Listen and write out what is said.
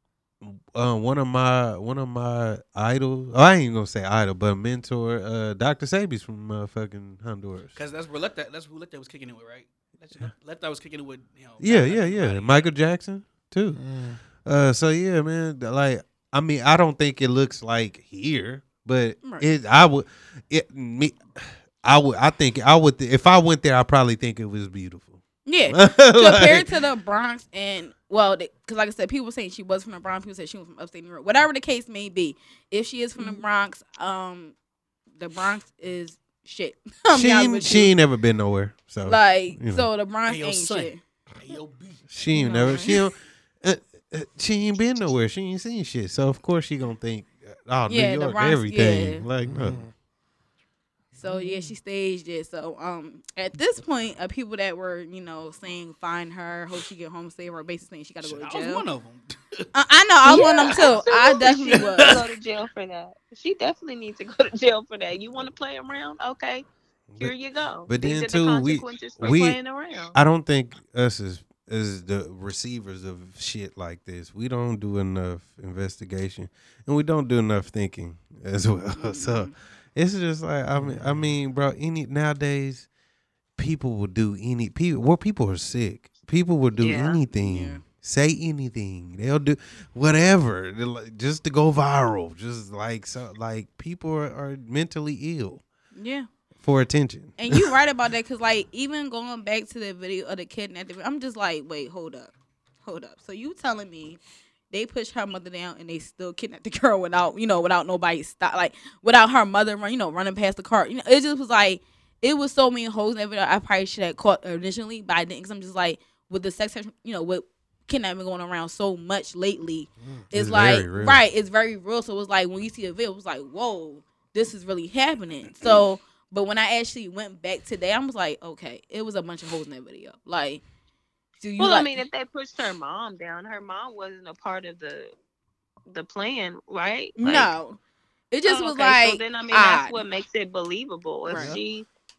Uh, one of my one of my idols. Oh, I ain't gonna say idol, but mentor, uh, Doctor Sabi's from uh, fucking Honduras. Because that's where let that that's where let that was kicking it with, right? That's let that was kicking it with. You know, Yeah, Left Eye yeah, with yeah. Roddy. Michael Jackson too. Mm. Uh, so yeah, man. th- Like, I mean, I don't think it looks like here, but Right. it. I would. It me. I would. I think I would. th- if I went there, I probably think it was beautiful. yeah. Like- Eh, Compared to the Bronx and well, because like I said, people were saying she was from the Bronx. People said she was from upstate New York. Whatever the case may be, if she is from the Bronx, um, the Bronx is shit. I'm she, be honest ain't, with she you. ain't never been nowhere. So like you know. so the Bronx Hey, yo, ain't son. shit. Hey, yo, B. she ain't never. She don't. Uh, uh, she ain't been nowhere. She ain't seen shit. So of course she gonna think, oh, Yeah, the New York, Bronx, everything. yeah. Like no. So yeah, she staged it. So um, at this point, uh, people that were you know saying find her, hope she get home safe, or basically saying she got to Shit, go to I was jail. one of them. Uh, I know, I was one of them too. Yeah, I absolutely. definitely She was. needs to Go to jail for that. She definitely needs to go to jail for that. You want to play around? Okay, But- here you go. but These then are the too, we- consequences for we- playing around. I don't think us as as the receivers of shit like this, we don't do enough investigation and we don't do enough thinking as well. So it's just like I mean, I mean, bro. Any nowadays, people will do any people. Well, people are sick. People will do Yeah. anything, Yeah. say anything. They'll do whatever They're like- just to go viral. Just like so, like people are, are mentally ill Yeah. for attention. And you right about that because like even going back to the video of the kidnapping, I'm just like, wait, hold up, hold up. So you telling me they pushed her mother down and they still kidnapped the girl without you know without nobody stop like without her mother run you know running past the car. You know it just was like it was so many holes in that video. I probably should have caught initially, but I didn't because I'm just like with the sex traf- you know with kidnapping going around so much lately. It's, It's like very real. right, it's very real. So it was like when you see a video, it was like whoa, this is really happening. Mm-hmm. So. But when I actually went back today, I was like, okay, it was a bunch of holes in that video. Like, do you well, like, I mean, if they pushed her mom down, her mom wasn't a part of the the plan, right? Like, no. It just Oh, was okay, like So then I mean, odd. that's what makes it believable. If Right. she,